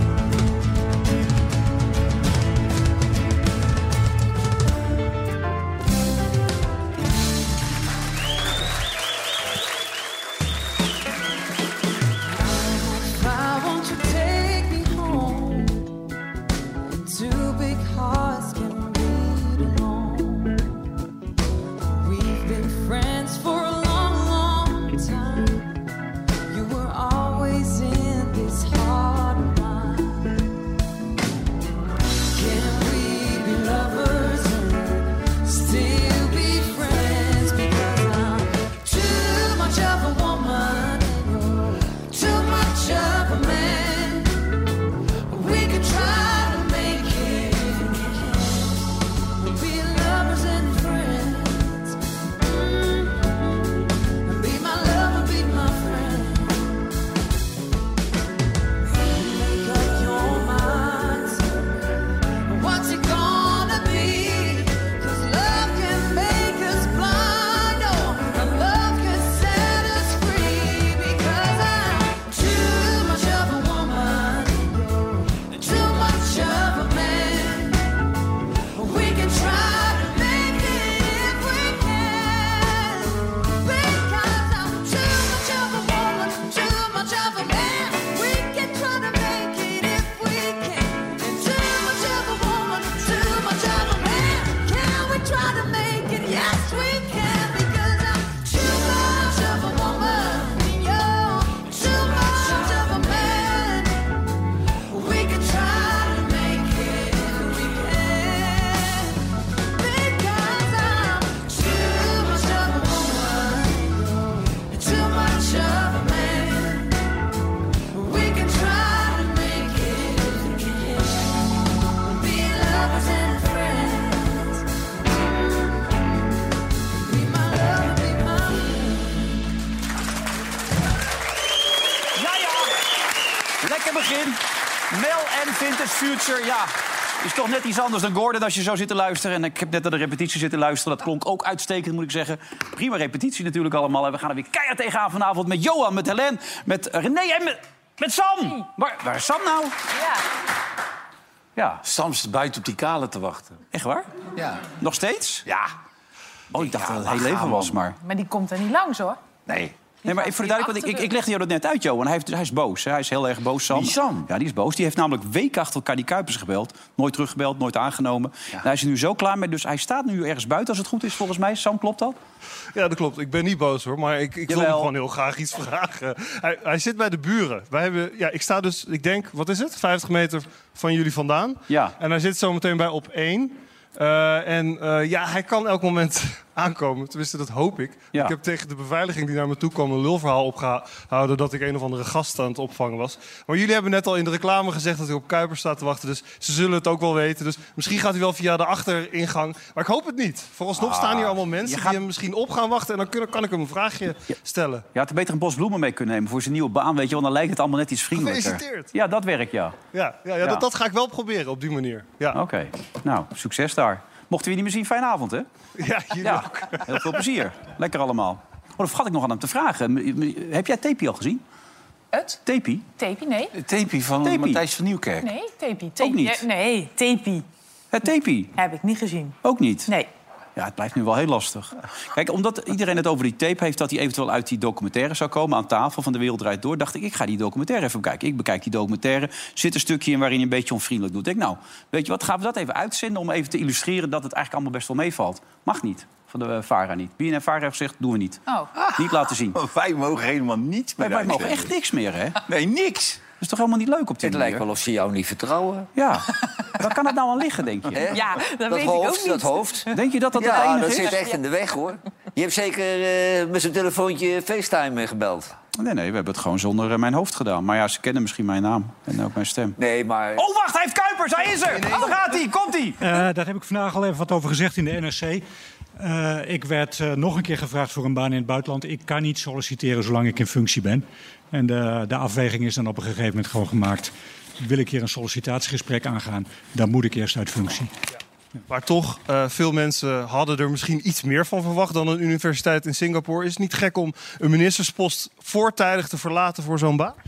Why won't you take me home? Two big hearts can get along. We've been friends for a long, long time. You were always in this heart of mine. Can we be lovers and still be friends? Because I'm too much of a woman too much of a man. We could try to make it. Be lovers and friends. Mm. Be my lover, be my friend. Make up your minds. What's it gonna be? 'Cause love can make us blind, oh, and love can set us free. Because I'm too much of a woman, too much of a man. We can try to make it if we can. Because I'm too much of a woman, too much of a man. We can try to make it if we can. And too much of a woman, too much of a man. Can we try to make it? Yes, we can. Because I'm too much of a woman, you're too much of a man. We can try to make it if we can. Because I'm too much of a woman, too much of a man. We can try to make it if we can. Be lovers and friends. Be my lover, be my Ja, ja. Lekker begin. Mel en Vintage Future, ja. Is toch net iets anders dan Gordon als je zou zitten luisteren. En ik heb net naar de repetitie zitten luisteren. Dat klonk ook uitstekend, moet ik zeggen. Prima repetitie natuurlijk allemaal. En we gaan er weer keihard tegenaan vanavond met Johan, met Helen, met René en met, met Sam. Waar, waar is Sam nou? Ja, Sam zit buiten op die kale te wachten. echt waar? Ja. Nog steeds? Ja. Oh, ik dacht Ja, dat het waar heel gaan leven we, was, man? maar... Maar die komt er niet langs hoor. Nee. Nee, maar voor de duidelijkheid, want ik, ik legde jou dat net uit, Johan. Hij, heeft, hij is boos. hè. Hij is heel erg boos, Sam. Wie, Sam? Ja, die is boos. Die heeft namelijk weken achter elkaar die Kuipers gebeld. Nooit teruggebeld, nooit aangenomen. En hij is er nu zo klaar mee. Dus hij staat nu ergens buiten, als het goed is, volgens mij. Sam, klopt dat? Ja, dat klopt. Ik ben niet boos hoor, maar ik, ik wil hem Jawel. gewoon heel graag iets vragen. Hij, hij zit bij de buren. Wij hebben, ja, ik sta dus, ik denk, wat is het? 50 meter van jullie vandaan. Ja. En hij zit zo meteen bij op één. Eh, en eh, ja, hij kan elk moment aankomen. Tenminste, dat hoop ik. Ja. Ik heb tegen de beveiliging die naar me toe kwam een lulverhaal opgehouden... dat ik een of andere gast aan het opvangen was. Maar jullie hebben net al in de reclame gezegd dat hij op Kuiper staat te wachten. Dus ze zullen het ook wel weten. Dus misschien gaat hij wel via de achteringang. Maar ik hoop het niet. Vooralsnog Ah, staan hier allemaal je mensen gaat- die hem misschien op gaan wachten. En dan kun- kan ik hem een vraagje stellen. Je had er beter een bos bloemen mee kunnen nemen voor zijn nieuwe baan, weet je. Want dan lijkt het allemaal net iets vriendelijker. Gefeliciteerd. Ja, dat werkt, ja. Ja, ja, ja, Ja. Dat, dat ga ik wel proberen op die manier. Ja, Oké. Nou, succes daar. Mochten we je niet meer zien, fijne avond, hè? ja jullie Ja. ook. Heel veel plezier. Lekker allemaal. Oh, dat vergat ik nog aan hem te vragen. M- m- Heb jij Tepi al gezien? Het? Tepi? Tepi, nee. Tapie van Tapie. Matthijs van Nieuwkerk. Nee, Tepi. Ook niet. Ja, Nee, Tepi Het Tepi? heb ik niet gezien. Ook niet? Nee. Ja, het blijft nu wel heel lastig. Kijk, omdat iedereen het over die tape heeft... dat hij eventueel uit die documentaire zou komen aan tafel van De Wereld Draait Door... dacht ik, ik ga die documentaire even bekijken. Ik bekijk die documentaire, zit een stukje in waarin hij een beetje onvriendelijk doet. Ik denk, nou, weet je wat, gaan we dat even uitzenden... om even te illustreren dat het eigenlijk allemaal best wel meevalt. Mag niet, van de eh, VARA niet. BNN VARA heeft gezegd, doen we niet. Ah. Oh. Niet laten zien. Maar Wij mogen helemaal niets Wij, meer wij mogen echt uitzenden. niks meer, hè? Dat Nee, niks. is toch helemaal niet leuk op die Het lijkt manier? wel of ze jou niet vertrouwen. Ja, waar kan het nou aan liggen, denk je? Hè? Ja, dat weet ik hoofd, ook niet. Dat hoofd. Denk je dat dat het ja, enige dat is? zit echt in de weg, hoor. Je hebt zeker eh, met zijn telefoontje FaceTime eh, gebeld. Nee, nee, we hebben het gewoon zonder eh, mijn hoofd gedaan. Maar ja, ze kennen misschien mijn naam en ook mijn stem. Nee, maar... Oh, wacht, hij heeft Kuipers, hij is er! Daar gaat hij, komt hij! Eh, daar heb ik vandaag al even wat over gezegd in de NRC. Eh, ik werd eh, nog een keer gevraagd voor een baan in het buitenland. Ik kan niet solliciteren zolang ik in functie ben. En de, de afweging is dan op een gegeven moment gewoon gemaakt. Wil ik hier een sollicitatiegesprek aangaan, dan moet ik eerst uit functie. Maar toch, eh, veel mensen hadden er misschien iets meer van verwacht dan een universiteit in Singapore. Is het niet gek om een ministerspost voortijdig te verlaten voor zo'n baan?